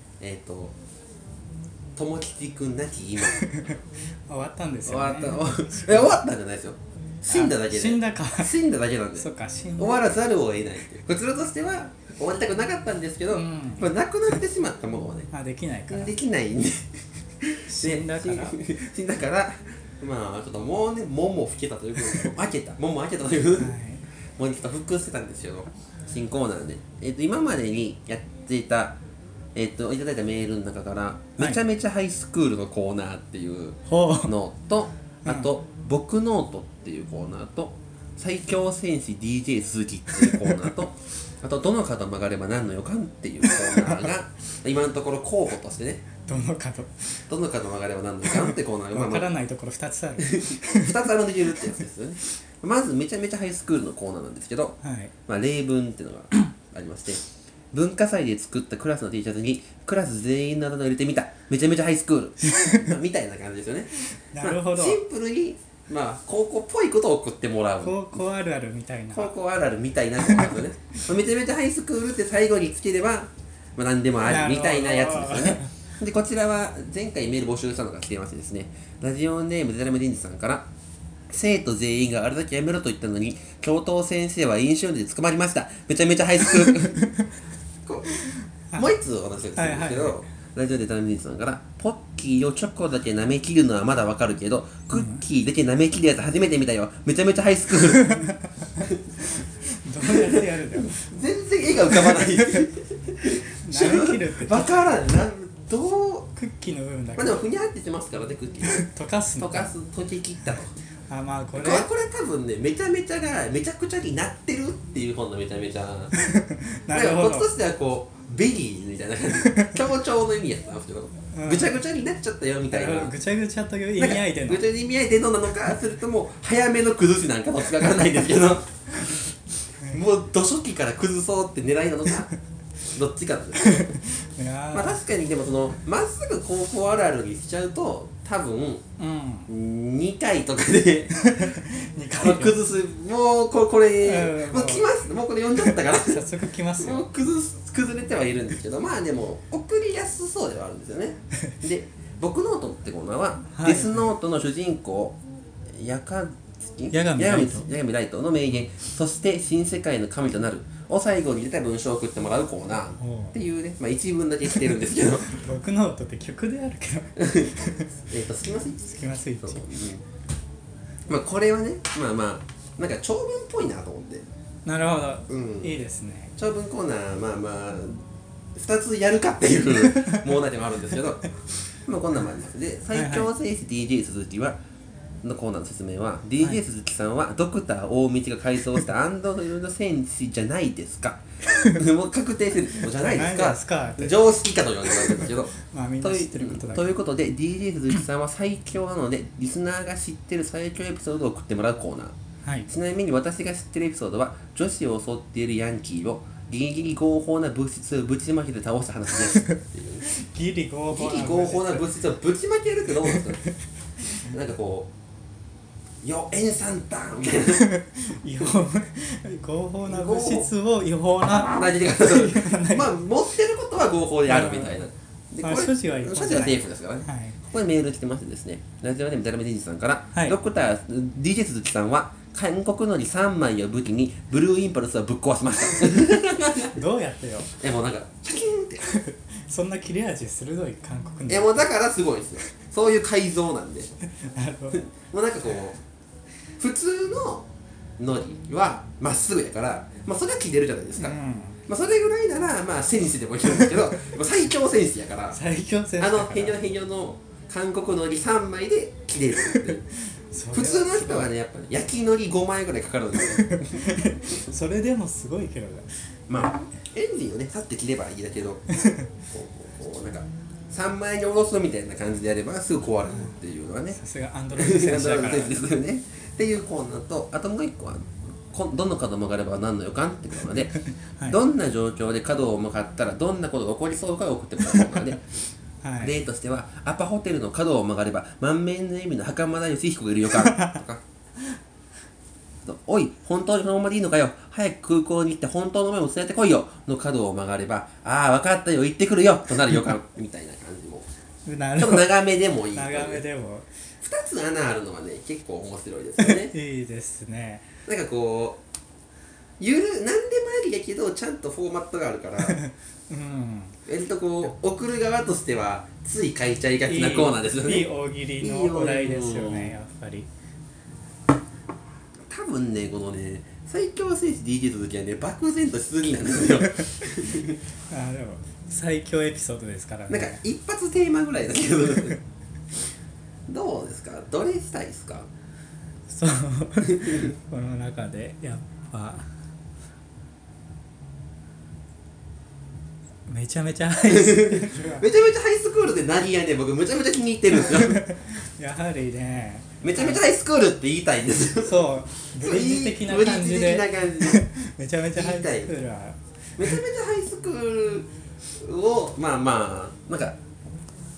えっ、とともきちくんなき今 終わったんです終よ、わねっ、たおえ終わったんじゃないですよ死んだだけであ死んだか死んだだけなんで そっ終か死んだわらざるを得ないっていうこちらとしては終わりたくなかったんですけど、うんまあ、なくなってしまったものはねあできないからできないんで死んだから死んだからまあちょっともうね門も吹けたという ことで開けた門も開けたというはいもうちょっと復刻してたんですけど新コーナーで、えっと今までにやっていたえっ、といただいたメールの中から、いめちゃめちゃハイスクールのコーナーっていうほうのとうんあと、僕ノートっていうコーナーと最強戦士 DJ 鈴木っていうコーナーと あとどの角曲がれば何の予感っていうコーナーが今のところ候補としてねどの角どの角曲がれば何の予感ってコーナーがまあわまかあ らないところ2つある2つあるんできるってやつですよねまずめちゃめちゃハイスクールのコーナーなんですけど、はいまあ、例文っていうのがありま して文化祭で作ったクラスの T シャツにクラス全員のあだ名を入れてみためちゃめちゃハイスクー ルみたいな感じですよねなるほどまあシンプルに、まあ、高校っぽいことを送ってもらう高校あるあるみたいな高校あるあるみたいなことですよねま あめちゃめちゃハイスクールって最後につければ、まあ、何でもあるみたいなやつですよなるねでこちらは前回メール募集したのが来てましてですねラジオネームデタラメデンジさんから生徒全員があれだけやめろと言ったのに教頭先生は飲酒運転で捕まりましためちゃめちゃハイスクール こうもう一つお話をするんですけど、はいはラジオでタミミンさんから、ポッキーをチョコだけ舐め切るのはまだわかるけど、クッキーだけ舐め切るやつ初めて見たよ。めちゃめちゃハイスクール。どうやって やるんだよ全然絵が浮か ばない舐め切るってわからんなどうクッキーの部分だまけあでもふにゃってしてますからねクッキ ー溶かすの溶かす溶け切ったとあまあここれれこれ多分ねめちゃめちゃがめちゃくちゃになってるっていう本のめちゃめちゃ なるほだからこっどちとしてはこうベリーみたいな感 じ強調の意味やったんですけど、うんぐちゃぐちゃになっちゃったよみたいななるほどぐちゃぐちゃという意味合いでなのんかぐちゃぐちゃに意味合いでのなのかそれとも早めの崩しなんかもつかからないです けどもう土初期から崩そうって狙いなのかどっちかなんですよいやーまあ確かにでもそのまっすぐ高校あるあるにしちゃうと多分うん2回とかで 2まあ回崩すもうここれ、うんもう来ますもうこれ読んじゃったから早速来ますもうよ崩す崩れてはいるんですけどまあでも送りやすそうではあるんですよねで「僕ノート」ってコーナーは、はいデスノートの主人公やかつき矢神ライト矢神ライトの名言「そして新世界の神となる」を最後に出た文章を送ってもらうコーナーっていうね、まあ、一文だけしてるんですけど僕ノートって曲であるけど えっと、すきません。スキマスイッそうチまあ、これはね、まあまあ、なんか長文っぽいなと思って。なるほど、うんいいですね長文コーナー、まあまあ、二つやるかっていう問題でもあるんですけど、 まあこんなんもあります。で、最強戦士 DJ 鈴木は、のコーナーの説明は、は DJ い鈴木さんはドクター大道が改造したアンドロイド戦士じゃないです かもう確定してるもうじゃないですないかですかって常識かと言われてますけどまあみんな知ってることだけとどいうことで DJ 鈴木さんは最強なのでリスナーが知ってる最強エピソードを送ってもらうコーナーはいちなみに私が知ってるエピソードは女子を襲っているヤンキーをギリギリ合法な物質をぶちまけて倒した話です ギリ合ギ法リ合法な物物質をぶちまけるってどうなんです かなんかこう「よ塩酸炭」みたいな違法合法 な物質を違法な何が まあ持ってることは合法であるみたいなでまあ所持は一所般持はセーフですからねはいここにメール来てましてですね、ラジオネームダラメデンジさんから、はいドクター、DJ 鈴木さんは、韓国のり3枚を武器に、ブルーインパルスはぶっ壊しました。 どうやってよえ、もうなんか、シャキー ンって。そんな切れ味鋭い韓国え、のもうだからすごいですよ。そういう改造なんで。なるほどもうなんかこう、普通ののりはまっすぐやから、まあそれは切れるじゃないですか。うんまあそれぐらいなら、まあ戦士でもいいんですけど、 もう最強戦士や から、最強戦士あだからの、変形変形の韓国のり3枚で切れるっていう。それ普通の人はねやっぱね焼きのり5枚ぐらいかかるんですよそれでもすごいけどねまあエンジンをねさって切ればいいだけどこうこうこうなんか3枚におろすみたいな感じでやればすぐ壊れるっていうのはねさすがアンドロイド選選手手 だだかかららですよね。っていうコーナーとあともう一個はこんどの角を曲がれば何の予感ってコーナーで、はいどんな状況で角を曲がったらどんなことが起こりそうかを送ってもらうコーナーで、はい例としてはアパホテルの角を曲がれば満面の笑みの袴田義彦がいる予感とか とおい、本当にこのままでいいのかよ。早く空港に行って本当の思いを伝えてこいよ。の角を曲がれば、ああ、わかったよ、行ってくるよ。となる予 感、みたいな感じも。なるちょっほとど長めでもいい。長めでも。二つ穴あるのはね、結構面白いですよね いいですねなんかこう、ゆる、なんでもありだけど、ちゃんとフォーマットがある から、うん割とこう、送る側としては、つい書いちゃいがちなコーナーですよね。いいいい大喜利のお題ですよねやっぱり多分ね、このね、最強戦士 DJ の時はね、漠然としすぎなんですよ。あでも最強エピソードですからなんかね一発テーマぐらいだけど どうですかどれしたいですかそうこの中でやっぱめちゃめちゃハイスめちゃめちゃハイスクールで何やねん僕めちゃめちゃ気に入ってるんですよやはりねめちゃめちゃハイスクールって言いたいんですよそうブリッジ的な感じブリッジで的な感じでめちゃめちゃハイスクールはめちゃめちゃハイスクールをまあまあなんか